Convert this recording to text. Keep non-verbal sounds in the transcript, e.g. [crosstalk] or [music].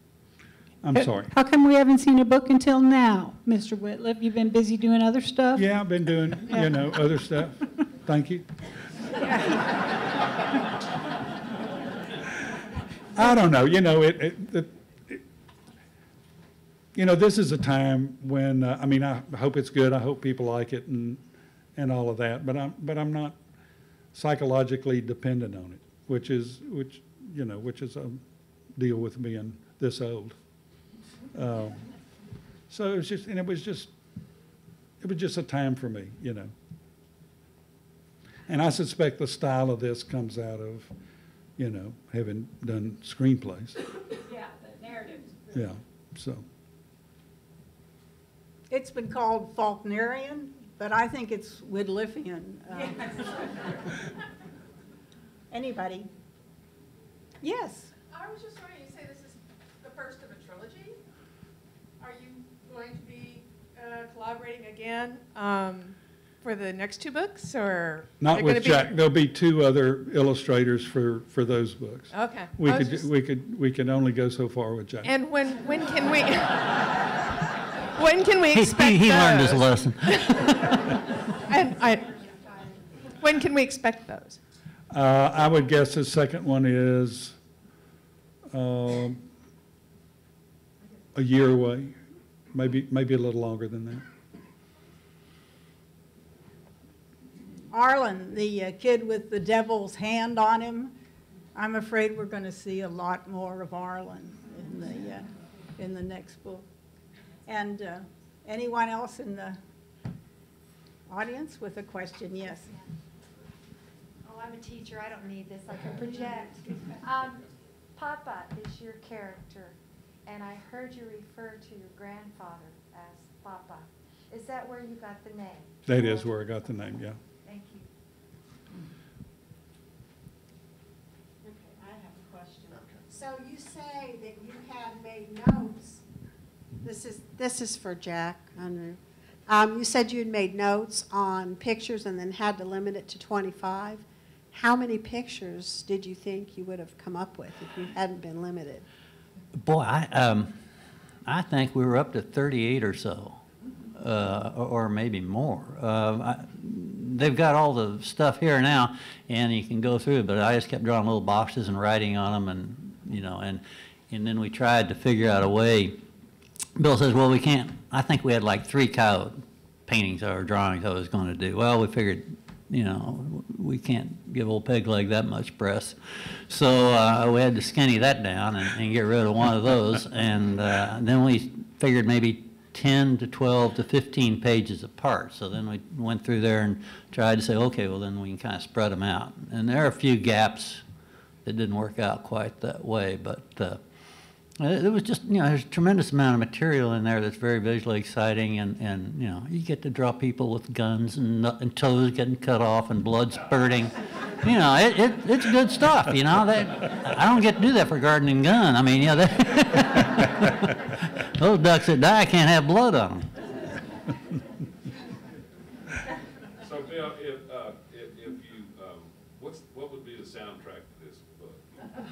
I'm sorry. How come we haven't seen a book until now, Mr. Wittliff? You've been busy doing other stuff? Yeah, I've been doing, you know, other stuff. Thank you. I don't know, you know, it, it, it- it- you know, this is a time when, uh, I mean, I hope it's good, I hope people like it and, and all of that, but I'm, but I'm not psychologically dependent on it, which is, which, you know, which is a deal with being this old. Uh, So it was just, and it was just, it was just a time for me, you know. And I suspect the style of this comes out of, you know, having done screenplays. Yeah, the narratives. Yeah, so, It's been called Faulknerian, but I think it's Wittliffian. um, [laughs] Anybody? Yes? I was just wondering, you say this is the first of a trilogy? Are you going to be uh, collaborating again um, for the next two books, or? not there gonna with be- Jack, there'll be two other illustrators for, for those books. Okay. We could, just- we could, we can only go so far with Jack. And when, when can we, [laughs] when can we expect he, he learned his lesson. [laughs] And I, when can we expect those? Uh, I would guess the second one is, um, a year away, maybe, maybe a little longer than that. Arlen, the uh, kid with the devil's hand on him, I'm afraid we're going to see a lot more of Arlen in the, uh, in the next book. And uh, anyone else in the audience with a question? Yes. I'm a teacher, I don't need this, I can project. Um, Papa is your character, and I heard you refer to your grandfather as Papa. Is that where you got the name? That is where I got the name, yeah. Thank you. Okay, I have a question. So you say that you had made notes, this is, this is for Jack, Unruh. Um, you said you had made notes on pictures and then had to limit it to twenty-five. How many pictures did you think you would have come up with if you hadn't been limited? Boy, I, um, I think we were up to 38 or so, uh, or maybe more. Uh, I- They've got all the stuff here now, and you can go through but I just kept drawing little boxes and writing on them, and, you know, and, and then we tried to figure out a way. Bill says, well, we can't, I think we had like three coyote paintings or drawings I was going to do. Well, we figured, you know, we can't give old Peg Leg that much press. So uh, we had to skinny that down and, and get rid of one of those. [laughs] And uh, then we figured maybe 10 to 12 to 15 pages apart. So then we went through there and tried to say, okay, well, then we can kind of spread them out. And there are a few gaps that didn't work out quite that way, but uh, Uh, it it was just, you know, there's a tremendous amount of material in there that's very visually exciting, and, and, you know, you get to draw people with guns and, and toes getting cut off and blood spurting. You know, it, it, it's good stuff, you know, that, I don't get to do that for Garden & Gun, I mean, you know, that, [laughs] those ducks that die can't have blood on them. So Bill, if, uh, if, if you, um, what's, what would be the soundtrack to this book?